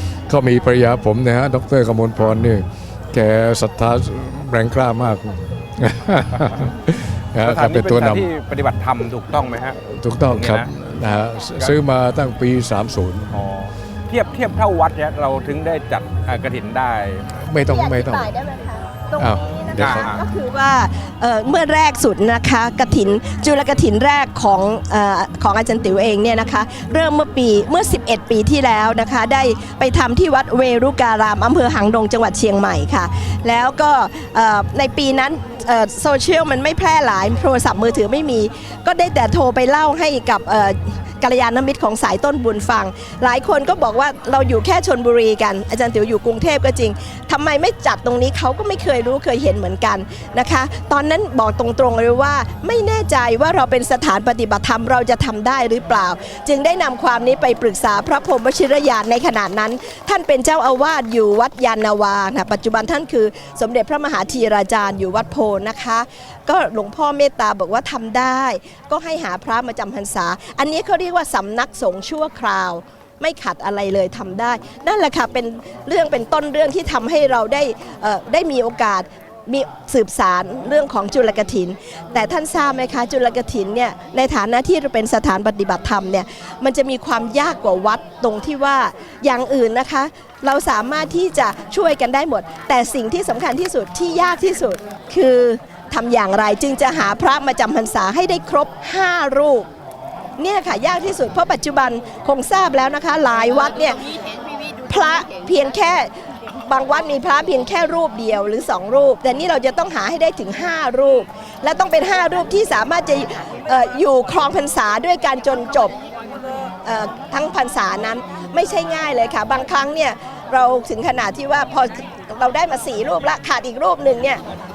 ก็มีภรรยาผมนะฮะดรกมลพรนี่แกศรัทธาแรงกล้ามากนะฮะสถานเป็นี้นเป็นตัวสถานนำที่ปฏิบัติธรรมถูกต้องไหมฮะถูกต้องครับนี่นะนะฮะซื้อมาตั้งปี 30อ๋อเทียบเทียบเท่าวัดเนี่ยเราถึงได้จัดอ่ากระถินได้ ไม่ต้องไม่ต้องธิบายได้ไหมคะตรงอ้าวนี้ เดี๋ยวนะครัคะบก็คือว่าเอ่อเมื่อแรกสุดนะคะกระถินจุลกระถินแรกของเออของอาจารย์ติ๋วเองเนี่ยนะคะเริ่มเมื่อปีเมื่อ 11 ปีที่แล้วนะคะ ได้ไปทำที่วัดเวรุการามอำเภอหางดงจังหวัดเชียงใหม่ค่ะ แล้วก็เอ่อในปีนั้นเอ่อโซเชียลมันไม่แพร่หลายโทรศัพท์มือถือไม่มี ก็ได้แต่โทรไปเล่าให้กับเอ่อ กัลยาณมิตรของสายต้นบุญฟัง หลายคนก็บอกว่าเราอยู่แค่ชนบุรีกัน อาจารย์ติ๋วอยู่กรุงเทพก็จริงทำไมไม่จัดตรงนี้เขาก็ไม่เคยรู้เคยเห็นเหมือนกันนะคะ ตอนนั้นบอกตรงๆเลยว่าไม่แน่ใจว่าเราเป็นสถานปฏิบัติธรรมเราจะทำได้หรือเปล่า จึงได้นำความนี้ไปปรึกษาพระพรหมวชิรยานในขณะนั้น ท่านเป็นเจ้าอาวาสอยู่วัดยานนาวานะปัจจุบันท่านคือสมเด็จพระมหาธีราจารย์อยู่วัดโพนะคะ ก็หลวงพ่อเมตตาบอกว่าทำได้ ก็ให้หาพระมาจำพรรษา อันนี้เขาเรียกว่าสำนักสงฆ์ชั่วคราว ไม่ขัดอะไรเลยทำได้ นั่นแหละค่ะเป็นเรื่องเป็นต้นเรื่องที่ทำให้เราได้ได้มีโอกาสมีสืบสารเรื่องของจุลกถิน แต่ท่านทราบไหมคะจุลกถินเนี่ยในฐานะที่เราเป็นสถานปฏิบัติธรรมเนี่ยมันจะมีความยากกว่าวัดตรงที่ว่าอย่างอื่นนะคะ เราสามารถที่จะช่วยกันได้หมด แต่สิ่งที่สำคัญที่สุดที่ยากที่สุด คือทำอย่างไรจึงจะหาพระมาจำพรรษาให้ได้ครบ 5 รูป เนี่ยค่ะยากที่สุดเพราะปัจจุบันคงทราบแล้วนะคะ หลายวัดเนี่ยพระเพียงแค่บางวัดมีพระเพียงแค่รูปเดียวหรือสองรูป แต่นี่เราจะต้องหาให้ได้ถึง 5 รูป และต้องเป็น 5 รูปที่สามารถจะออยู่ครองพรรษาด้วยการจนจบทั้งพรรษานั้นไม่ใช่ง่ายเลยค่ะ บางครั้งเนี่ยเราถึงขนาดที่ว่าพอเราได้มาสี่รูปละขาดอีกรูปหนึ่งเนี่ย